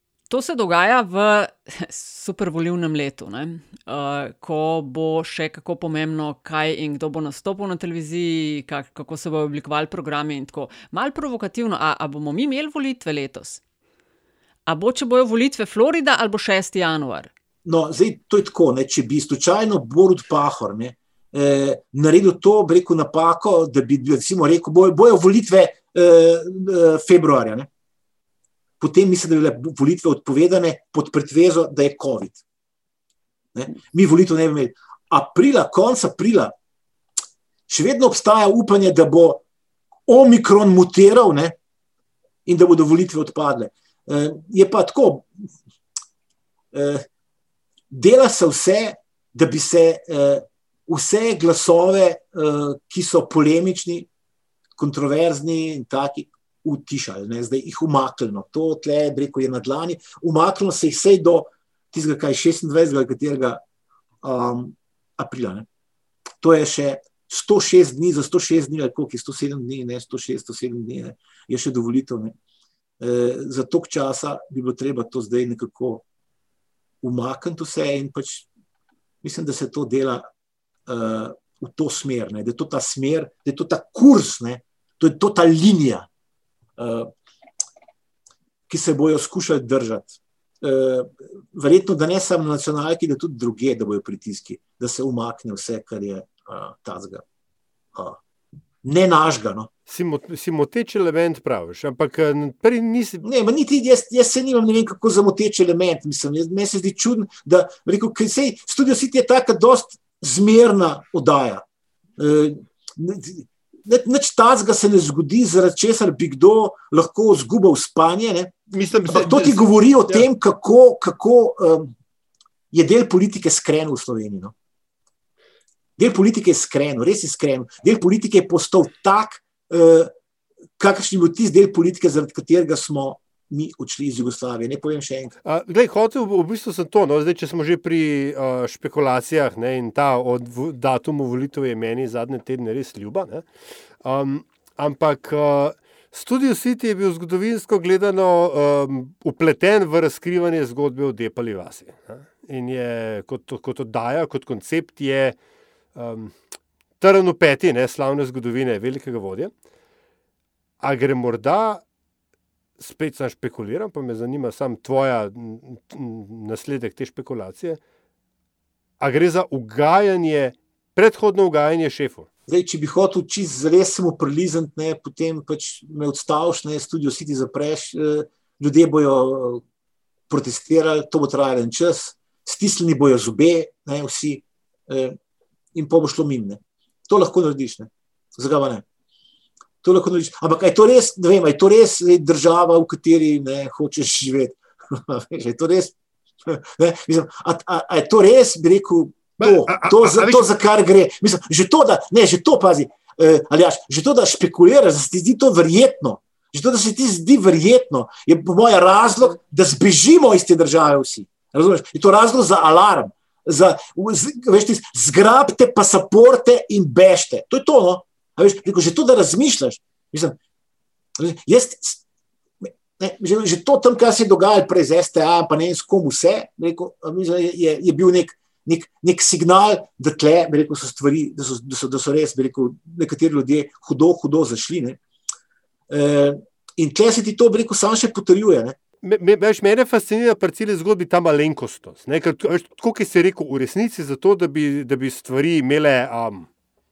To se dogaja v supervolivnem letu, uh, ko bo še kako pomembno, kaj in kdo bo nastopil na televiziji, kak, kako se bodo oblikovali programi. Mal provokativno, a, a bomo mi imeli volitve letos? A bo, če bojo volitve Florida ali bo 6. januar? No, zdaj to je tako. Ne, če bi slučajno Borod Pahor ne, eh, naredil to, bi rekel napako, da bi rekel, bojo, bojo volitve eh, eh, februarja. Ne potem mislim, da bi bile volitve odpovedane pod pretvezo, da je COVID. Ne? Mi volitev ne bi imeli. Aprila, konec aprila, še vedno obstaja upanje, da bo omikron mutiral ne, in da bodo volitve odpadle. Uh, je pa tako, uh, dela se vse, da bi se uh, vse glasove, uh, ki so polemični, kontroverzni in taki, utišali, ne, zdaj jih umaknilo. To tle, rekel, je na dlani, umaknilo se jih vse do tistega, kaj 26. katerega um, aprila. Ne. To je še 106 dni, za 106 dni, ali koliko je 107 dni, ne 106, 107 dni, ne, je še dovolitev. Ne. E, za tok časa bi bilo treba to zdaj nekako umakniti vse in pač mislim, da se to dela uh, v to smer, ne, da je to ta smer, da je to ta kurs, ne, to je to ta linija, uh, ki se bojo skušali držati. Uh, verjetno, da ne samo na nacionalki, da tudi druge, da bojo pritiski, da se umakne vse, kar je uh, tazga. Uh, ne našga. No. Si moteč element, praviš. Ampak prej nisi. Ne, niti jaz, jaz se nimam, ne vem, kako za moteč element. Meni se zdi čudno, da rekel, sej, studio City je tako, da je zmerna oddaja. E, Nič tazga se ne zgodi, zaradi česar bi kdo lahko izgubil spanje. Mislim, da to ti govori o ja. tem, kako, kako um, je del politike skren v Sloveniji. No? Del politike je skren, res je skren. Del politike je postal tak, uh, kakršni je bil tisti del politike, zaradi katerega smo mi odšli iz Jugoslavije. Ne povem še enkrat. Glej, hotel, v bistvu sem to. No, zdaj, če smo že pri uh, špekulacijah ne, in ta od datumu volitev je meni zadnje tedne res ljuba. Um, ampak uh, Studio City je bil zgodovinsko gledano um, upleten v razkrivanje zgodbe o Depali vasi. Ne. In je kot, kot oddaja, kot koncept, je um, trn v peti, ne slavne zgodovine, velikega vodja. A gre morda spet sam špekuliram, pa me zanima sam tvoja nasledek te špekulacije. A gre za ugajanje, predhodno ugajanje šefu? Zdaj, če bi hotel čist res samo prilizant, ne, potem pač me odstaviš, ne, studio si ti zapreš, eh, ljudje bojo protestirali, to bo trajalo en čas, stisnili bojo zobe, ne, vsi, eh, in pa bo šlo mimo. To lahko narediš, ne. Zakaj ne? To lahko narediš. Ampak je to res, ne vem, je to res država, v kateri ne hočeš živeti? je to res? Ne, mislim, a, a, a je to res, bi rekel, to, to, za, to za kar gre. Mislim, že to, da, ne, že to pazi, eh, ali jaš, že to, da špekuliraš, da se ti zdi to verjetno, že to, da se ti zdi verjetno, je po mojem razlog, da zbežimo iz te države vsi. Razumeš? Je to razlog za alarm. Za, veš, zgrabite pasaporte in bežte. To je to. No? Veš, rekel, že to, da razmišljaš. Mislim, jaz, ne, že, že to, tam, kar se je dogajalo prej z STA, pa ne s kom vse, rekel, mislim, je, je bil nek, nek, nek signal, da, tle, rekel, so stvari, da, so, da, so, da so res rekel, nekateri ljudje hudo, hudo zašli. E, in tle se ti to rekel, samo še potrjuje. Ne. Me, me, mene fascinira pri celi zgodbi ta malenkost. Tako, ki se je rekel, v resnici zato, da bi, da bi stvari imele. Um,